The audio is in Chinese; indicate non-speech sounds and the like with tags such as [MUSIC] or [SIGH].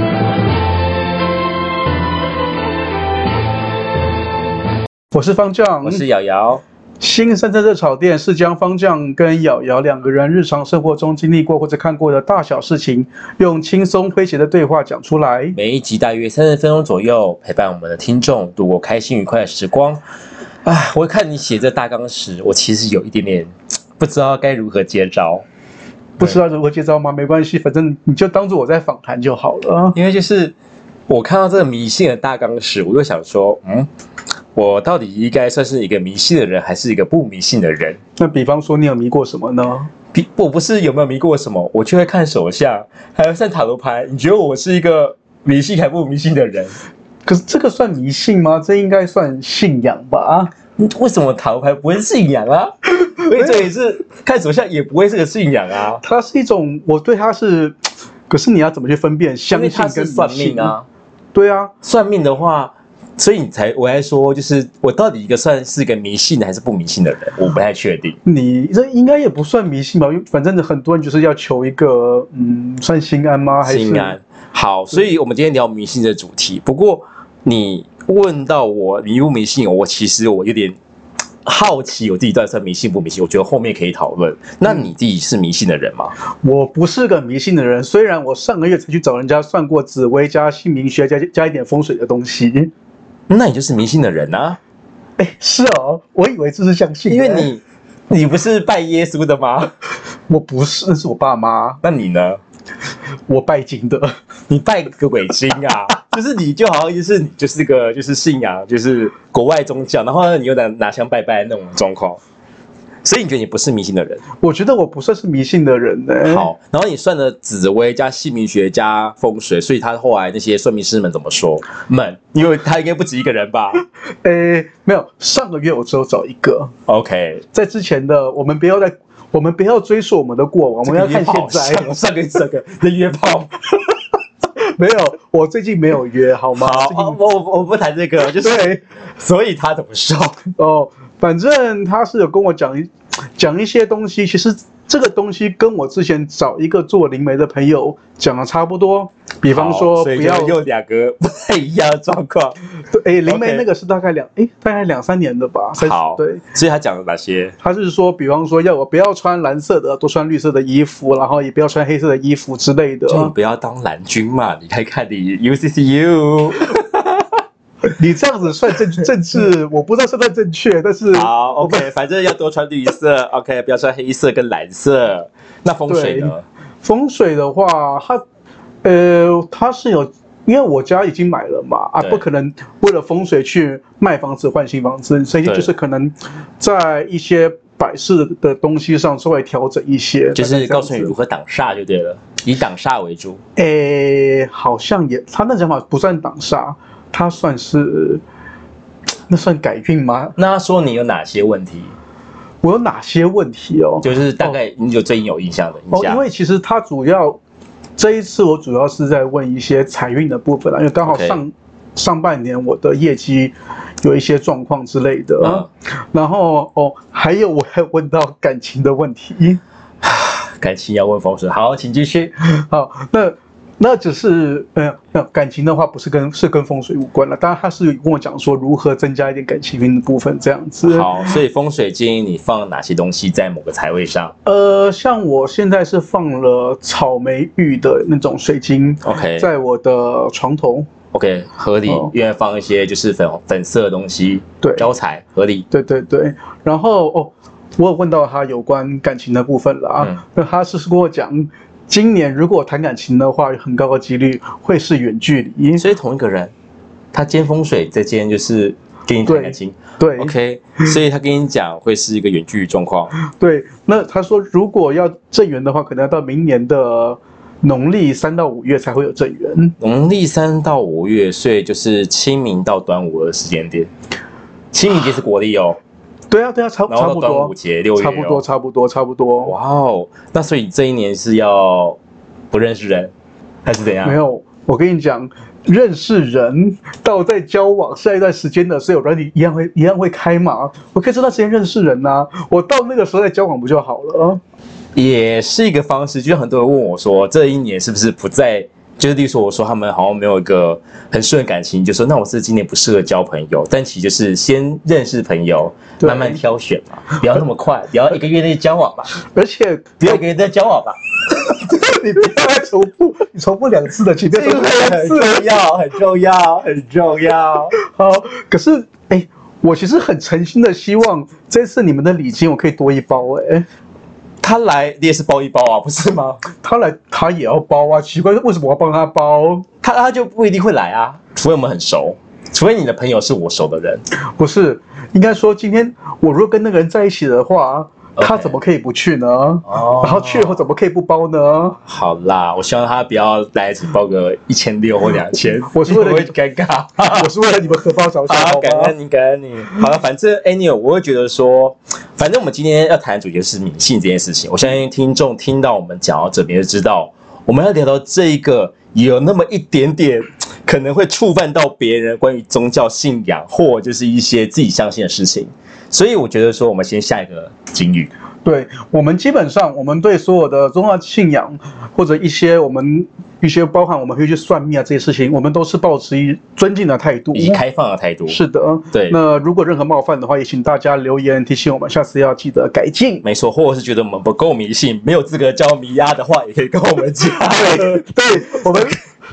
我是方丈，我是瑶瑶。新三色热炒店是将方丈跟瑶瑶两个人日常生活中经历过或者看过的大小事情，用轻松诙谐的对话讲出来。每一集大约三十分钟左右，陪伴我们的听众度过开心愉快的时光。啊，我看你写这大纲时，我其实有一点点不知道该如何接招，不知道如何接招吗？没关系，反正你就当做我在访谈就好了。因为就是我看到这个迷信的大纲时，我就想说，嗯，我到底应该算是一个迷信的人，还是一个不迷信的人？那比方说，你有迷过什么呢？比我不是有没有迷过什么，我就会看手相，还会算塔罗牌。你觉得我是一个迷信还不迷信的人？可是这个算迷信吗？这应该算信仰吧？嗯为什么塔罗牌不会信仰 [LAUGHS] 啊？所以这也是看手相也不会是个信仰啊，它是一种，我对它是，可是你要怎么去分辨因相为信它跟是迷信算命？啊。对啊，算命的话，所以你才我还说，就是我到底一个算是一个迷信的还是不迷信的人，我不太确定。你这应该也不算迷信吧？因为反正很多人就是要求一个，嗯，算心安吗？还是心安。好，嗯所以我们今天聊迷信的主题。不过你问到我迷不迷信，我其实我有点好奇，我自己到底算迷信不迷信？我觉得后面可以讨论。那嗯你自己是迷信的人吗？我不是个迷信的人，虽然我上个月才去找人家算过紫薇加姓名学加加一点风水的东 [LAUGHS] 西。那你就是迷信的人啊，哎，是哦，我以为这是相信的， [LAUGHS] 因为你你不是拜耶稣的吗？我不 [LAUGHS] 是，那是我爸妈，那你呢？我拜金的。你拜个鬼精 [LAUGHS] 啊！就是你就好像就是你就是个就是信仰就是国外宗教，然后呢你又拿拿香拜拜那种状况，所以你觉得你不是迷信的人？我觉得我不算是迷信的人呢、，好，然后你算了紫薇加姓名学加风水，所以他后来那些算命师们怎么说？们，因为他应该不止一个 [LAUGHS] 人吧哎，没有，上个月我只有找一个， ？OK，在之前的我们不要再，我们不要追溯我们的过往，我们要看现在。 [LAUGHS] 上个这个那 [LAUGHS] 约炮。没有，我最近没有约，好吗？好，最近哦我我我不谈这个，就是对所以他怎么说？哦，反正他是有跟我讲一讲一些东西，其实这个东西跟我之前找一个做灵媒的朋友讲的差不多。比方说不好所以要就又两个不太一样的状况。对，哎，灵媒 OK 那个是大概两哎大概两三年的吧。还是 [LAUGHS] 好对，所以他讲了哪些？他是说，比方说要我不要穿蓝色的，多穿绿色的衣服，然后也不要穿黑色的衣服之类的。就你不要当蓝军嘛，你看看你 [LAUGHS] UCCU。你这样子算 [LAUGHS] 政政治，我不知道算不算正确，但是好，OK，反正要多穿绿色，OK，不要穿黑色跟蓝色。那风水呢？风水的话，它呃，它是有，因为我家已经买了嘛，啊，对不可能为了风水去卖房子换新房子，所以对就是可能在一些摆饰的东西上稍微调整一些，就是告大概诉你这样如子。何挡煞就对了，以挡煞为主。诶，好像也，他那讲法不算挡煞，他算是。那算改运吗？那他说你有哪些问题？我有哪些问题哦？就是大概你有最近有印象的，印哦，象。因为其实它主要这一次我主要是在问一些财运的部分啊啦，因为刚好 OK 上上半年我的业绩有一些状况之类的，嗯然后哦，还有我还问到感情的问题。 [LAUGHS] 感情要问风水，好，请继续。好，那那只是呃，那感情的话不是跟是跟风水无关了，当然他是跟我讲说如何增加一点感情运的部分这样子。好，所以风水建议你放哪些东西在某个财位上呃，像我现在是放了草莓浴的那种水晶。 ？OK 在我的床头， OK，合理哦，因为放一些就是粉红粉色的东西，对招财合理。对对对，然后哦，我有问到他有关感情的部分了嗯啊，那、他是跟我讲，今年如果谈感情的话，有很高的几率会是远距离。所以同一个人，他兼风水，再兼就是跟你谈感情。对 OK，所以他跟你讲会是一个远距离 [LAUGHS] 状况。对，那他说如果要正缘的话，可能要到明年的农历三到五月才会有正缘。农历三到五月，所以就是清明到端午的时间点。清明节是国历哦，对啊对啊，差然后差到不端多午，节六月、哦，差不多。差不多差不多。哇哦，那所以这一年是要不认识人，还是怎 [LAUGHS] 样？没有，我跟你讲，认识人到在交往下一段时间的所有软体一样会一样会开嘛？我可以这段时间认识人呐、我到那个时候再交往不就好了？也是一个方式。就很多人问我说，这一年是不是不再？就是，例如说，我说他们好像没有一个很顺的感情，就说那我是今年不适合交朋友，但其实就是先认识朋友，对慢慢挑选嘛，不要那么快，不要一个月内交往吧，而且不要一个月内交往吧，你不要再重复，你重复两次 [LAUGHS] 的，前面重复两很次。重要，很重要，很重要。好，可是哎、我其实很诚心的希望这次你们的礼金我可以多一包哎、 [LAUGHS] 他来你也是包一包啊，不是吗？他来他也要包啊，奇怪为什么我要帮他包？他他就不一定会来啊，除非我们很熟，除非你的朋友是我熟的人。不是，应该说今天我如果跟那个人在一起的话， OK 他怎么可以不去呢？哦然后去了后怎么可以不包呢？好啦，我希望他不要来只包个一千六或两 [LAUGHS] 千，我是为了你会尴尬。 [LAUGHS] 我是为了你们荷包着想， [LAUGHS] 好，好感吗？恩你，感恩你。好了，反正 anyway，我会觉得说，反正我们今天要谈的主题是迷信这件事情。我相信听众听到我们讲到这边就知道，我们要聊到这一个有那么一点点可能会触犯到别人关于宗教信仰或就是一些自己相信的事情。所以我觉得说，我们先下一个警语。对我们基本上，我们对所有的宗教信仰或者一些我们一些包含我们会去算命啊这些事情，我们都是抱持一尊敬的态度。以及开放的态度。嗯是的，对那如果任何冒犯的话，也请大家留言提醒我们，下次要记得改进。没错，或者是觉得我们不够迷信，没有资格叫迷鸭的话，也可以跟我们讲。对，对 [LAUGHS] 我们